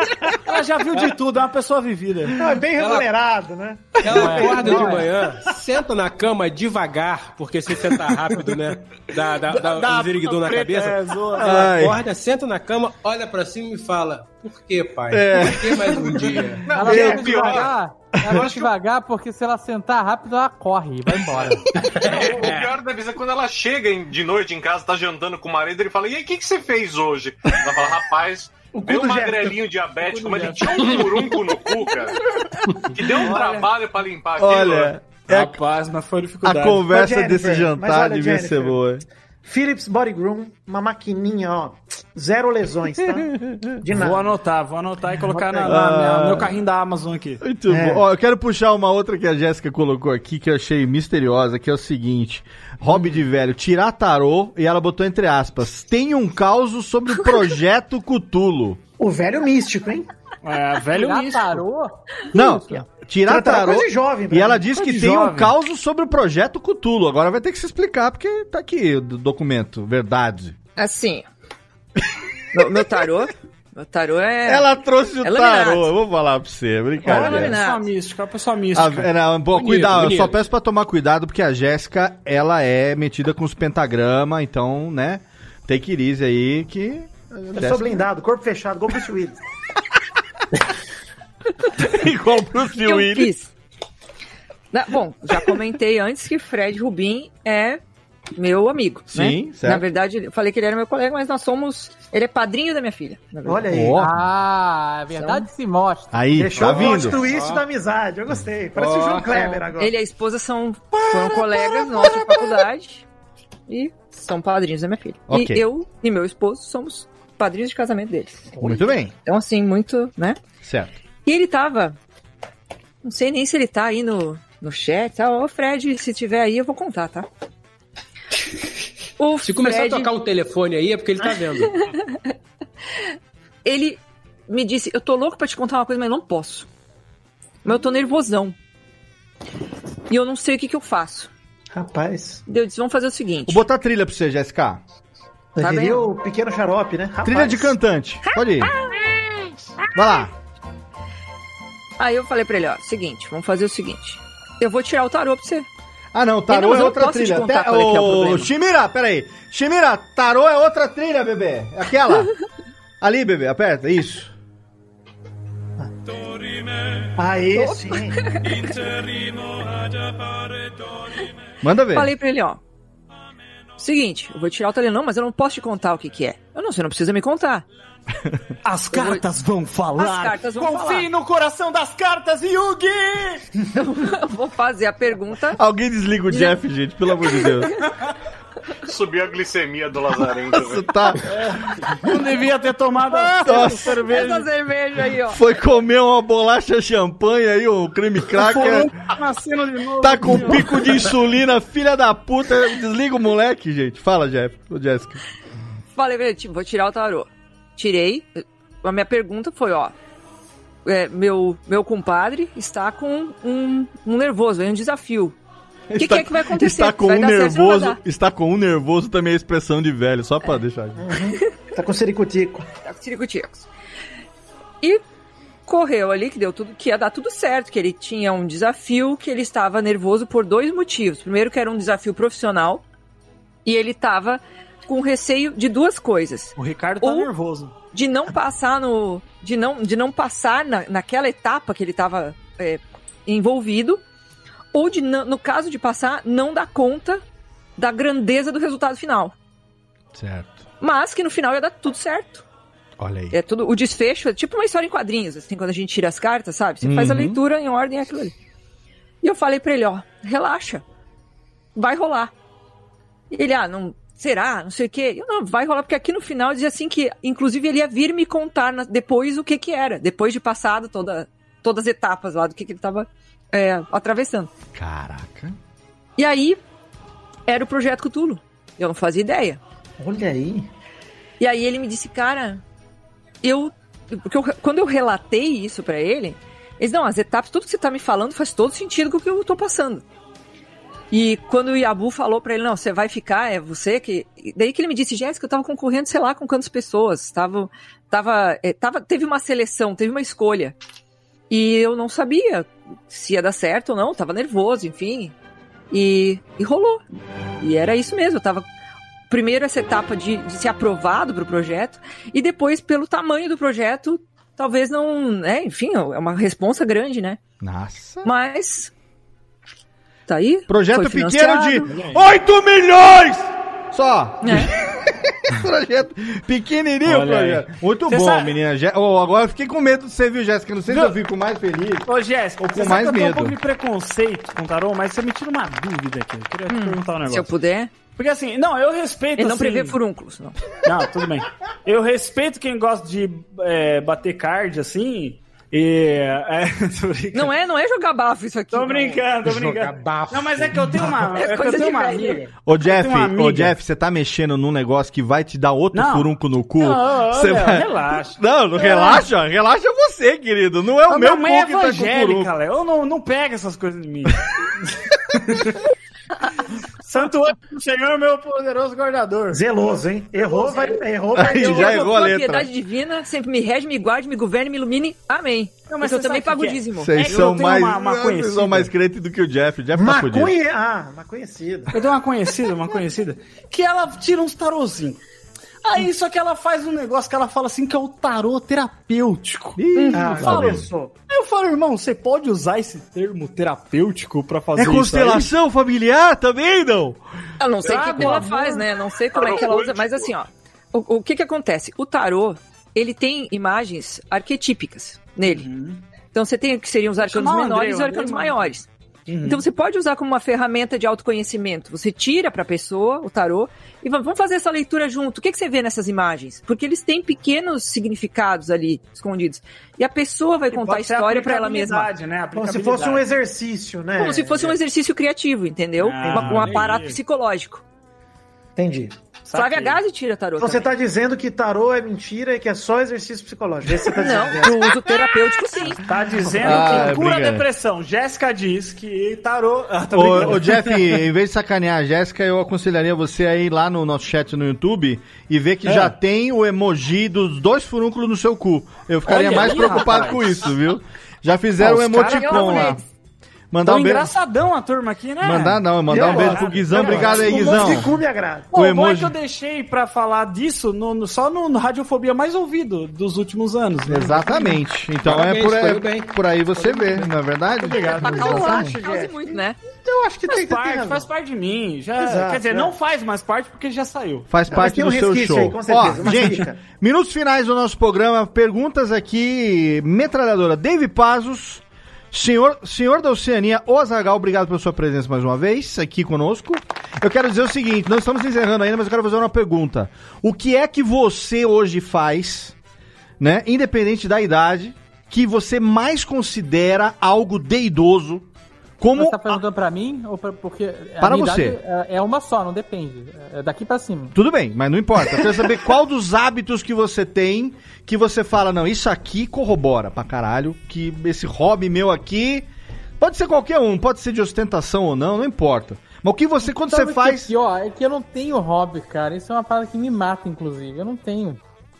Ela já viu de tudo, é uma pessoa vivida. Não, é bem Ela- remunerado, né? Não Ela é, acorda não de é. manhã, senta na cama devagar, porque se sentar rápido, né? Dá, dá, dá, Dá um ziriguidum na preta, cabeça. é, zoa. Ela Ai. acorda, senta na cama, olha pra cima e fala: Por que, pai? É. Por que mais um dia? Ela Meu é vai pior. devagar, ela vai devagar, porque se ela sentar rápido, ela corre e vai embora. O pior da vez é quando ela chega em- de noite em casa, tá jantando com o marido, ele fala, e aí, o que, que você fez hoje? Ela fala, rapaz, O cu do magrelinho diabético, mas ele tinha um furunco no cu, cara. Que deu um trabalho pra limpar aquilo. Olha, é Rapaz, mas foi dificuldade. a conversa Ô, Jennifer, desse mas jantar olha, devia Jennifer. ser boa. Philips Body Groom, uma maquininha, ó. Zero lesões, tá? De nada. Vou anotar, vou anotar e colocar na, Ah. na minha- no meu carrinho da Amazon aqui. Muito É. bom. Ó, eu quero puxar uma outra que a Jéssica colocou aqui que eu achei misteriosa, que é o seguinte: hobby de velho, tirar tarô, e ela botou entre aspas, tem um caos sobre o projeto Cutulo. O velho místico, hein? É, velho um Tirar místico. tarô? Não, Isso. tirar tarô. coisa de jovem, pra e ela mim. diz Coisa que de tem um jovem. caos sobre o projeto Cutulo. Agora vai ter que se explicar, porque tá aqui o do- documento, verdade. Assim. meu, meu tarô? Meu tarô é. Ela trouxe o é laminado. tarô, eu vou falar pra você, Olha, brincadeira. é uma pessoa mística, é uma pessoa Ah, mística. era, bom, Bonito, cuidado, eu bonito. só peço pra tomar cuidado, porque a Jéssica, ela é metida com os pentagrama, então, né, tem que ir aí que... a Eu Jéssica- sou blindado, corpo fechado, igual Bruce Willis. Igual o Bruce que eu Willis. fiz? Na- bom, já comentei antes que Fred Rubin é meu amigo. Sim, né? certo. Na verdade, eu falei que ele era meu colega, mas nós somos. Ele é padrinho da minha filha. na verdade. Olha aí. Ó. Ah, A é verdade se mostra. Aí, Deixou tá o plot vindo. twist da amizade, eu gostei. Parece o João Kleber agora. Ele e a esposa são foram colegas nossos de faculdade e são padrinhos da minha filha. Ok. E eu e meu esposo somos padrinhos de casamento deles. Muito bem, Então, assim, muito, né? certo. E ele tava. Não sei nem se ele tá aí no, no chat. Tá? Ô, Fred, se tiver aí, eu vou contar, tá? O Se começar Fred- a tocar um telefone aí, é porque ele tá vendo. Ele me disse: Eu tô louco pra te contar uma coisa, mas eu não posso. Mas eu tô nervosão. E eu não sei o que, que eu faço. Rapaz. Daí Eu disse: Vamos fazer o seguinte. Vou botar trilha pra você, Jéssica. Eu Tá diria bem. o pequeno xarope, né? Rapaz. Trilha de cantante, pode ir. Vai lá. Aí eu falei pra ele: Ó, seguinte, vamos fazer o seguinte. Eu vou tirar o tarô pra você. Ah, não, Eu não- tarô eu é não outra posso te trilha. contar Até, qual é que é o ô, problema. Shimira, peraí. Shimira, tarô é outra trilha, bebê. É Aquela. Ali, bebê, aperta, isso. Aê, sim. Manda É. ver. Falei pra ele: Ó, seguinte, eu vou tirar o tarô. Ele, Não, mas eu não posso te contar o que, que é. Eu não sei, não precisa me contar. As cartas vão falar. As cartas vão Confie falar. no coração das cartas, Yugi! Eu vou fazer a pergunta. Alguém desliga o Jeff, gente, pelo amor de Deus. Subiu a glicemia do Lazarento. Você tá... Não devia ter tomado Nossa. a cerveja. Essa cerveja aí, ó. Foi comer uma bolacha champanhe aí, um creme cracker. Foram nascendo de novo. Tá com pico de insulina, filha da puta. Desliga o moleque, gente. Fala, Jeff. Ô, Jéssica. Falei pra ele, tipo, vou tirar o tarô. Tirei. A minha pergunta foi, ó. é, meu, meu compadre está com um, um nervoso, aí um desafio. O que, que é que vai acontecer? Está com vai um dar certo ou não vai nervoso. Está com um nervoso também a expressão de velho, só pra deixar. Tá com sericutico. dar? Tá com tiricuticos. E correu ali que deu tudo, que ia dar tudo certo, que ele tinha um desafio, que ele estava nervoso por dois motivos. Primeiro que era um desafio profissional e ele estava com receio de duas coisas. O Ricardo tá Ou- nervoso. de não passar no de não de não passar na, naquela etapa que ele estava envolvido ou de não- no caso de passar não dar conta da grandeza do resultado final Certo. mas que no final ia dar tudo certo Olha aí. é tudo o desfecho é tipo uma história em quadrinhos assim quando a gente tira as cartas sabe você faz a Uhum. leitura em ordem é aquilo ali e eu falei pra ele ó relaxa vai rolar ele ah não será não sei o quê eu não vai rolar porque aqui no final dizia assim que inclusive ele ia vir me contar na- depois o que que era depois de passado toda todas as etapas lá do que que ele tava é, atravessando Caraca. e aí era o projeto Cutulo eu não fazia ideia Olha aí. e aí ele me disse, cara, eu. Porque eu- quando eu relatei isso pra ele, eles, não, as etapas, tudo que você tá me falando faz todo sentido com o que eu tô passando. E quando o Iabu falou pra ele, não, você vai ficar, é você que. e Daí que ele me disse, Jéssica, eu tava concorrendo, sei lá, com quantas pessoas. Tava. Tava, é, tava. Teve uma seleção, teve uma escolha. E eu não sabia se ia dar certo ou não, tava nervoso, enfim. E, e rolou. E era isso mesmo, eu tava primeiro essa etapa de, de ser aprovado para o projeto e depois pelo tamanho do projeto talvez não né enfim é uma responsa grande né Nossa. mas tá aí Projeto foi pequeno de financiado. 8 milhões! Só. É. projeto pequenininho, Olha aí. projeto. Muito Cê bom, sabe- menina. Gé- Ô, agora eu fiquei com medo de você, viu, Jéssica? Não sei se eu fico mais feliz. Ô, Jéssica, Ou você com sabe mais que eu tenho um medo. pouco de preconceito com tarô, mas você me tira uma dúvida aqui. Eu queria te perguntar um negócio. Se eu puder. Porque assim, não, eu respeito. Hum, Ele não assim, prevê furúnculos, não. Não, tudo bem. Eu respeito quem gosta de é, bater card assim. E. É, tô brincando. Não é, não é jogar bafo isso aqui. Tô não. brincando, tô brincando. Não, mas é que eu tenho uma, É é que eu coisa tenho de uma velho. amiga. Ô eu tenho Jeff, uma ô amiga- Jeff, você tá mexendo num negócio que vai te dar outro Não. furunco no cu. Não, ô, Você Léo, vai- relaxa. Não, não relaxa, relaxa você, querido. Não é o A meu minha mãe é cu que tá com evangélica, furunco. Léo. Eu não, não pego essas coisas de mim. Santo anjo do Senhor, meu poderoso guardador. Zeloso, hein? Errou, vai, errou, vai. Aí, Eu já louvo errou a tua letra. piedade divina, sempre me rege, me guarde, me governe, me ilumine. Amém. Não, mas mas eu você também sabe o pago que é? dízimo. Vocês É, eu são tenho mais, uma- uma vocês são conhecida. mais crente do que o Jeff. O Jeff tá fudido. Maconhe... Ah, uma conhecida. Eu tenho uma conhecida, uma conhecida, que ela tira uns tarozinhos. Aí, só que ela faz um negócio que ela fala assim que é o tarô terapêutico. Ih, Ah, eu falo, começou. Aí eu falo, irmão, você pode usar esse termo terapêutico pra fazer É isso aí? constelação familiar também, não? Eu não sei o que, Trago que ela amor. faz, né? Não sei como é que ela usa, mas assim, ó. O, o que que acontece? O tarô, ele tem imagens arquetípicas nele. Então você tem o que seriam os arcanos Chama Uhum. o Uhum. André, menores e o os André arcanos manda. maiores. Então você pode usar como uma ferramenta de autoconhecimento. Você tira pra pessoa o tarô e va- vamos fazer essa leitura junto. O que, que você vê nessas imagens? Porque eles têm pequenos significados ali escondidos. E a pessoa vai contar a pode ser história pra ela mesma. aplicabilidade, Né? Como se fosse um exercício, né? Como se fosse um exercício criativo, entendeu? Ah, Uma- um aparato É. entendi. psicológico. Entendi. Flávia Gazi tira tarô. Então também. você tá dizendo que tarô é mentira e que é só exercício psicológico. Esse você tá dizendo. Não, pro uso terapêutico sim. Tá dizendo Ah, que cura a obrigado. depressão. Jéssica diz que tarô... Ah, tô brincando. Ô, ô, Jeff, em vez de sacanear a Jéssica, eu aconselharia você a ir lá no nosso chat no YouTube e ver que É. já tem o emoji dos dois furúnculos no seu cu. Eu ficaria Olha mais aí, preocupado rapaz. com isso, viu? Já fizeram Ah, um os caras- emoticon lá. Mandar Tão um beijo. engraçadão a turma aqui, né? Mandar não, mandar um beijo pro Guizão. Obrigado aí, O Guizão. monte de cu me agrada. O Pô, o bom é emoji- que eu deixei pra falar disso no- no- só no, no Radiofobia mais ouvido dos últimos anos. né? Exatamente. Então Parabéns, é foi por aí, bem. por aí você vê, não é verdade? Obrigado. Pra causar, Exatamente. cause muito, né? Eu acho que Faz tem, tem parte, razão. faz parte de mim. Já, Exato, quer dizer, é. não faz mais parte porque já saiu. Faz Não, mas parte tem um do seu resquício show. aí, com certeza, Ó, uma gente, crítica. minutos finais do nosso programa. Perguntas aqui, metralhadora. Dave Pazos, senhor, senhor da Oceania, Ozagal, obrigado pela sua presença mais uma vez aqui conosco. Eu quero dizer o seguinte: não estamos encerrando ainda, mas eu quero fazer uma pergunta. O que é que você hoje faz, né, independente da idade, que você mais considera algo de idoso? Como. Você tá perguntando pra mim? Ou pra, porque a Para minha você. idade é- é uma só, não depende. É daqui pra cima. Tudo bem, mas não importa. Eu quero saber qual dos hábitos que você tem que você fala, não, isso aqui corrobora pra caralho, que esse hobby meu aqui. Pode ser qualquer um, pode ser de ostentação ou não, não importa. Mas o que você, quando Sabe o você que faz. É, pior? é que eu não tenho hobby, cara. Isso é uma parada que me mata, inclusive. Eu não tenho.